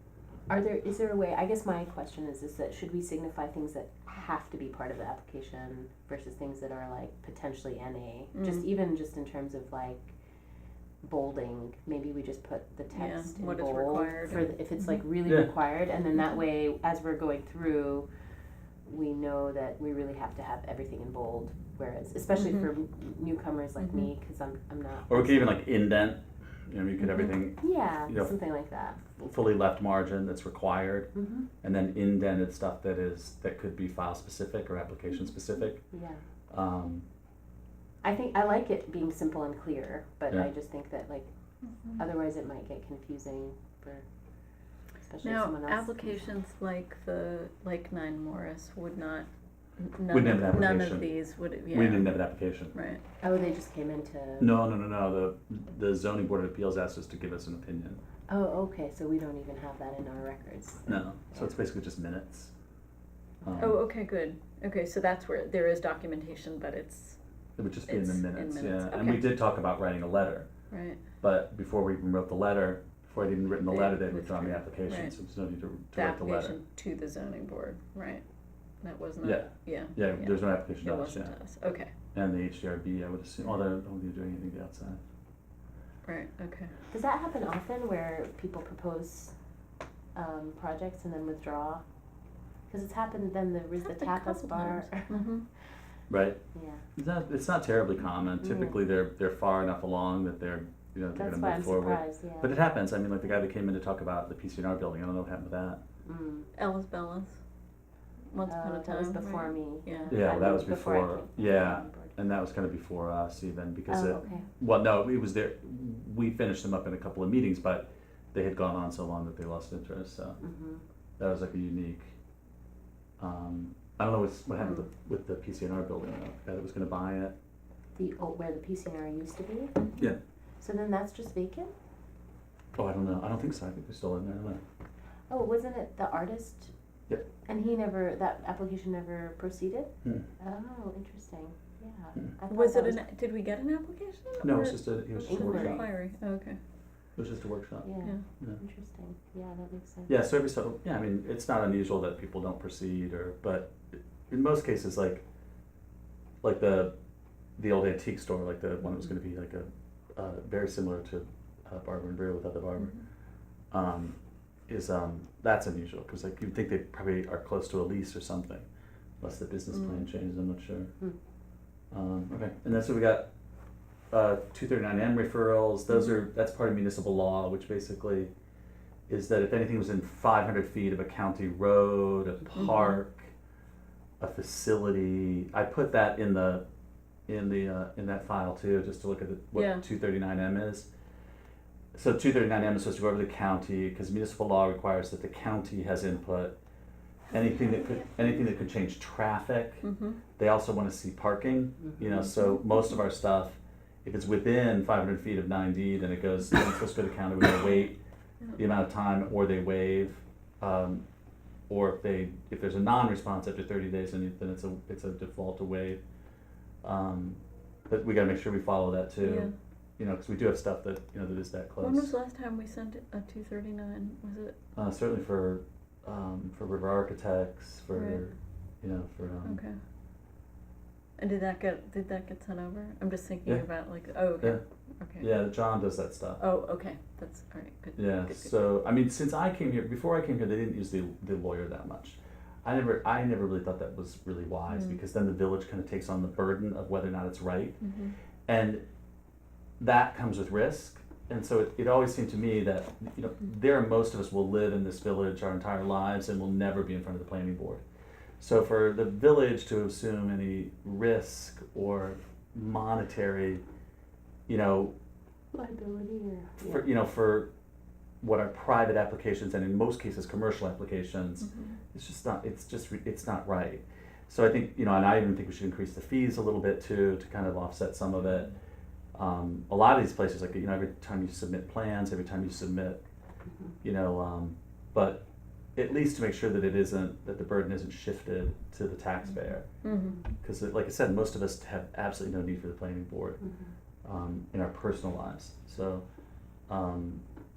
Are there, is there a way, I guess my question is, is that should we signify things that have to be part of the application versus things that are like potentially NA? Mm. Just even just in terms of like bolding, maybe we just put the Yeah, text in what is bold required. Mm-hmm. for, the- if it's like really Yeah. required, and then that way, as we're going through, we know that we really have to have everything in bold, whereas, especially Mhm. for n- newcomers like Mhm. me, cause I'm, I'm not, Or we could even like indent, you know, you could Mhm. everything yeah, Yeah. something like that. fully left margin that's required, hmm and then indented stuff that is, that could be file specific or application specific. yeah. Um, I think I like it being simple and clear, but I Yeah. just think that like otherwise it might get confusing for especially if Now, someone else. applications like the, like Nine Morris would not, n- Wouldn't none, have of- an none of application. these would, We yeah, didn't have an application. right. Oh, they just came into. No, no, no, no. The the zoning board of appeals asked us to give us an opinion. Oh, okay. So we don't even have that in our records. No, so it's basically just minutes. Um, Oh, okay, good. Okay, so that's where, there is documentation, but it's, It would just be in the It's in minutes, minutes, yeah. And we okay. did talk about writing a letter, right, but before we even wrote the letter, before I'd even written the They letter, they'd withdrawn the withdrew, application, right. so there's no need to, to the write the letter. application to the zoning board, right? That was Yeah. not, yeah, Yeah, there's no application it to us, yeah. wasn't us, okay, And the HDRB, I would assume, although, I don't think they're doing anything outside. right, okay. Does that happen often where people propose um, projects and then withdraw? Because it's happened. Then there was the Happened a tapas couple bar. Mm-hmm. Right, yeah, it's not, it's not terribly common, Mm. typically they're, they're far enough along that they're, you know, they're that's gonna why I'm move forward. surprised. Yeah. But it happens, I mean, like the guy that came in to talk about the PCNR building, I don't know what happened with that. mm. Ellis Bellas, once upon Oh, a that was time, before right? me. Yeah. Yeah, I that was moved before I before- came- yeah. came on board. And that was kind of before us even, because Oh, it, okay. Well, no, it was there. We finished them up in a couple of meetings, but they had gone on so long that they lost interest. So hmm that was like a unique. Um, I don't know what's, what Mm. happened with the, with the PCNR building. though. The guy that was going to buy it. The oh, where the PCNR used to be. Yeah. So then that's just vacant. Oh, I don't know. I don't think so. I think they're still in there. I don't know. Oh, wasn't it the artist? Yep. And he never that application never proceeded. Hmm. Oh, interesting. Yeah. Hmm. I thought Was that it an, did we get an application? No, it or- was just a it was just a Inquiry. workshop. Inquiry, okay. It was just a workshop. Yeah. Yeah. Yeah. Interesting. Yeah, that makes sense. Yeah. So every so yeah, I mean, it's not unusual that people don't proceed, or but in most cases, like like the the old antique store, like the one that was going to be like a uh, very similar to uh, Barber and Brew without the barber. Mm-hmm. um, is um, that's unusual because like you'd think they probably are close to a lease or something, unless the business plan changes. I'm not sure. Mm. Hmm. Um, okay, and that's what we got. Uh, 239M referrals. Those are that's part of municipal law, which basically is that if anything was in 500 feet of a county road, a Mhm. park, a facility, I put that in the in the uh, in that file too, just to look at the, what Yeah. 239M is. So 239M is supposed to go over to the county because municipal law requires that the county has input. Anything that could anything that could change traffic. Mm-hmm. They also want to see parking. You know, Mhm. so most of our stuff, if it's within 500 feet of 9D, then it goes. Then it's supposed to go to the county. We gotta wait the amount of time, or they waive, um, or if they if there's a non-response after 30 days, then it- then it's a it's a default to waive. Um, but we gotta make sure we follow that too. Yeah. You know, because we do have stuff that you know that is that close. When was the last time we sent a two thirty nine? Was it uh, certainly for um, for river architects for Right. you know for um, okay? And did that get did that get sent over? I'm just thinking Yeah. about like oh okay okay yeah John does that stuff oh okay that's all right good yeah good, good. so I mean since I came here before I came here they didn't use the the lawyer that much I never I never really thought that was really wise Mm. because then the village kind of takes on the burden of whether or not it's right hmm and that comes with risk and so it, it always seemed to me that you know Mm. there are most of us will live in this village our entire lives and will never be in front of the planning board so for the village to assume any risk or monetary you know Liability or for, you know for what are private applications and in most cases commercial applications it's just not it's just re- it's not right so i think you know and i even think we should increase the fees a little bit too to kind of offset some of it um, a lot of these places like you know every time you submit plans every time you submit Mm-hmm. you know um, but at least to make sure that it isn't that the burden isn't shifted to the taxpayer hmm because like i said most of us have absolutely no need for the planning board Mm-hmm. um, in our personal lives so um,